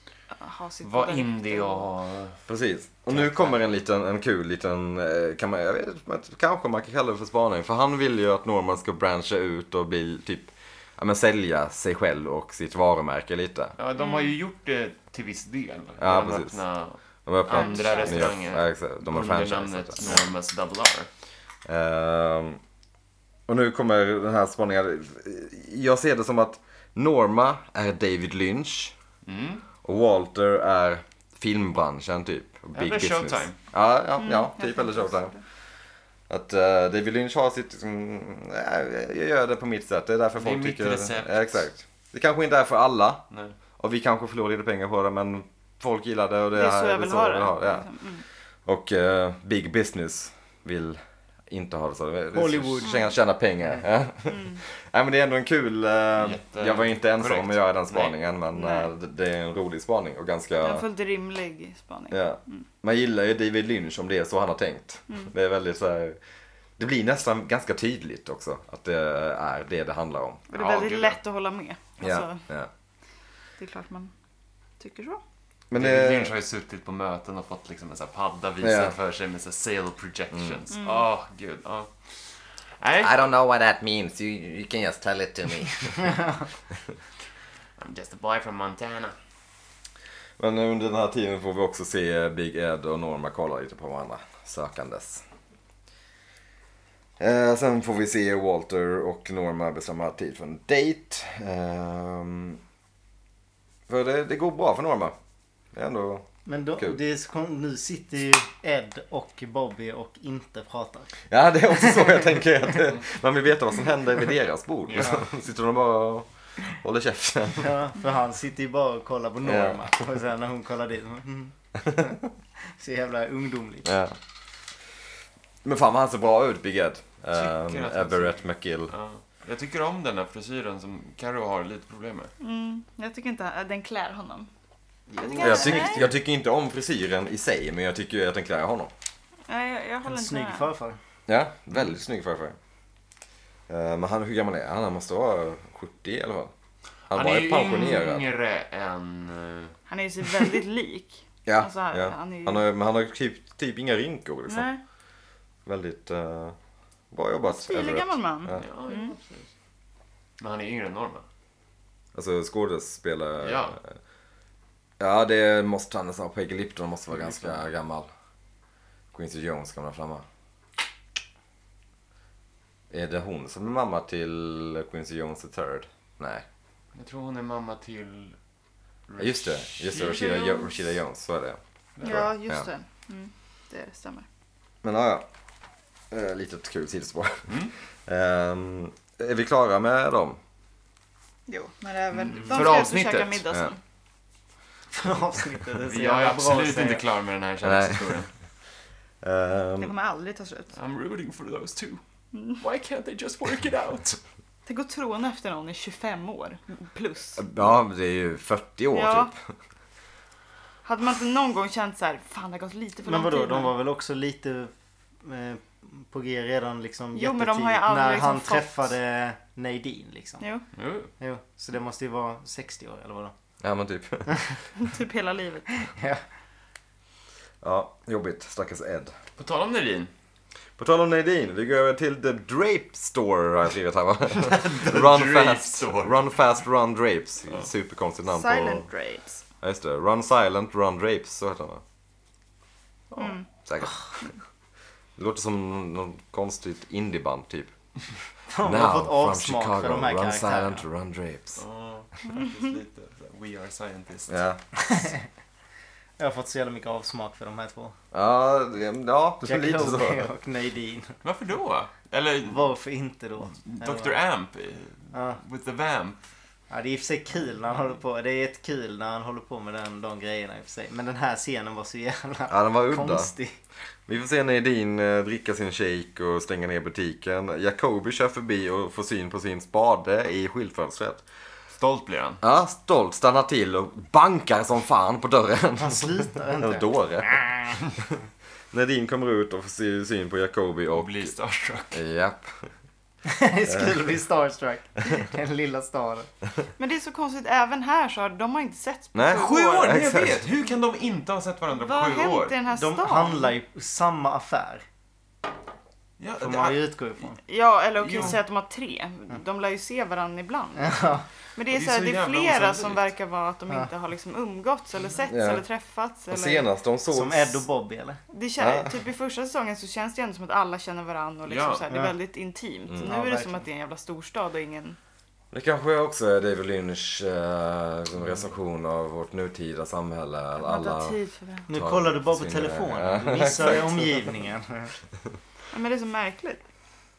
äh, ha sitt Var ordentligt. indie och... Precis. Och nu kommer en liten, en kul liten, eh, kan man, jag vet inte, men kanske man kan kalla det för spaning. För han vill ju att Norman ska branscha ut och bli typ, ja men sälja sig själv och sitt varumärke lite. Ja, de har ju gjort det till viss del. Ja, de precis. öppna De har öppnat Andra restauranger. Ja, exakt. De har under franchisat. namnet Normas Double R. Ehm, och nu kommer den här spaningen. Jag ser det som att Norma är David Lynch. Mm. Och Walter är filmbranschen typ. och Eller Showtime. Ja, Mm, ja, ja typ eller Showtime. Att eh, David Lynch har sitt, liksom, äh, jag gör det på mitt sätt. Det är därför Det är folk mitt tycker... recept. Ja, exakt. Det kanske inte är för alla. Nej. Och vi kanske förlorar lite pengar på det men folk gillar det och det, Det är så jag vill ha det. Ja. Liksom, mm. Och eh, Big Business vill inte ha det så. Det är- Hollywood. Tjäna, tjäna pengar. Ja. Nej men det är ändå en kul, eh, Jätte- jag var inte ensam om att korrekt. göra den Nej. spaningen men Nej. eh, det- det är en rolig spaning och Det är En ganska, fullt rimlig spaning. ja. man gillar ju David Lynch om det är så han har tänkt. Det är väldigt så här, det blir nästan ganska tydligt också att det är det det handlar om. Och det Ja, är väldigt gud, ja. lätt att hålla med. Ja, Alltså, ja. Det är klart man tycker så. Men David det, Lynch har ju suttit på möten och fått liksom en sån här padda visad Ja. för sig med så här sale projections. Mm. Åh, gud. ja. Nej, I don't know what that means. You, you can just tell it to me. I'm just a boy from Montana. men under den här tiden får vi också se Big Ed och Norma kolla lite på varandra sökandes. Eh, sen får vi se Walter och Norma bestämma tid för en dejt. Ehm, för det, det går bra för Norma. Det är ändå... Men då, Kul. det är så, kon- nu sitter ju Ed och Bobby och inte pratar. Ja, det är också så jag tänker. Att, eh, man vill veta vad som händer vid deras bord. Sitter de bara och håller käften. Ja, för han sitter ju bara och kollar på Norma. Och sen när hon kollar dit. Mm. Så jävla ungdomligt. Ja. Men fan vad han ser bra ut, Big Ed. Tycker Ehm, att han Everett McGill. Ja. Jag tycker om den här frisyren som Karo har lite problem med. Mm, jag tycker inte äh, den klär honom. Jag tycker, Jag, tyck, nej, jag tycker inte om frisyren i sig, men jag tycker ju att den klär honom. nej, jag, jag håller En inte snygg med. farfar. Ja, väldigt snygg farfar. Eh, Men han, hur gammal är han? Han måste vara 70 i alla fall. Han, var är ju pensionerad. yngre än... eh, Han är ju så väldigt lik. Ja, Alltså, han- ja. han är ju- Han har, men han har typ, typ inga rynkor liksom. Nej, Väldigt eh, bra jobbat. stilig Everett. gammal man. Ja. Ja, ja, precis. Men han är yngre än Norman. Alltså skådespelare. Ja. Ja, det måste han ha. Peggy Lipton måste vara ganska gammal. Quincy Jones gamla flamma. Är det hon som är mamma till Quincy Jones the third? Nej. Jag tror hon är mamma till Ja, Just det, just det. Rashida, Jo- Rashida Jones, så är det. Ja, just Ja. det. Mm, det stämmer. Men ja, ja. Eh, litet kul sidospår. Mm. Ehm, är vi klara med dem? Jo, men det är väl... De för ska ut och avsnittet. käka middag sen. För avsnittet är så Jag är jävla bra att absolut inte säga. klar med den här kärlekshistorien. Ehm, Det kommer aldrig ta slut. I'm rooting for those two. Why can't they just work it out? Tänk att trona efter någon i 25 år plus. ja, men Mm. det är ju 40 år Ja. typ. Hade man inte någon gång känt så här, fan det har gått lite för lång Men vadå, tid. de nu." var väl också lite eh, på G redan liksom Jo, men de har ju jättetidigt aldrig när liksom han fått- träffade Nadine liksom. Jo, Jo, Jo, så det måste ju vara 60 år eller vadå? Ja, men typ. typ hela livet. Ja, jobbigt. Stackars Ed. På tal om Nerin. På tal om Nadine, vi går över till The Drape Store har jag skrivit här va? run Drape fast, Store. run fast, run drapes. Superkonstigt namn Silent på... rapes. Ja, just det. Run silent, run drapes, så heter den va? Ja, säkert. Ah. Det låter som någon konstigt indieband typ. De har fått avsmak för de här run karaktärerna. silent, run drapes. Ja, faktiskt lite. We are scientists. Ja, Jag har fått så jävla mycket avsmak för de här två. ja, det- ja det är Jack lite så. Hope och Nadine. Varför då? Eller Varför inte då? Dr. Eller- Amp eh, Ja. with the vamp. Ja, det är i och för sig kul när han håller på. Det är ett kul när han håller på med den, de grejerna i och för sig. Men den här scenen var så jävla Ja, den var udda. konstig. Vi får se Nadine eh, dricka sin shake och stänga ner butiken. Jacobi kör förbi och får syn på sin spade i skyltfönstret. Stolt blir han. Ja, stolt stannar till och bankar som fan på dörren. Han slutar Eller inte. dåre. Nadine kommer ut och får se- syn på Jacobi Och och... blir starstruck. Japp. Det skulle bli starstruck. Den lilla staden. Men det är så konstigt, även här så har de har inte sett på Nej, sju Sju år, jag Exakt. vet! Hur kan de inte ha sett varandra Vad har på sju hänt i år? den här De stan? handlar ju i samma affär. Ja, ah, Får det- man ju utgå ifrån. Ja, eller okej, Jo. säg att de har tre. De lär ju se varandra ibland. Ja. Men det är, Det är så här, så det är jävla flera som osannolikt. verkar vara att de inte har liksom umgåtts eller setts Ja. eller träffats. Eller... Och senast de sågs... Som Ed och Bobby eller? Det kän... Typ i första säsongen så känns det ändå som att alla känner varandra och liksom Ja. så här, det är Ja. väldigt intimt. Mm. Nu Ja, är det som verkligen. att det är en jävla storstad och ingen... Det kanske också är David Lynch eh, som recension av vårt nutida samhälle. Man Alla... tar tid för varandra. Nu Ta- kollar du bara på försvinner. telefonen. Du missar omgivningen. Ja, men det är så märkligt.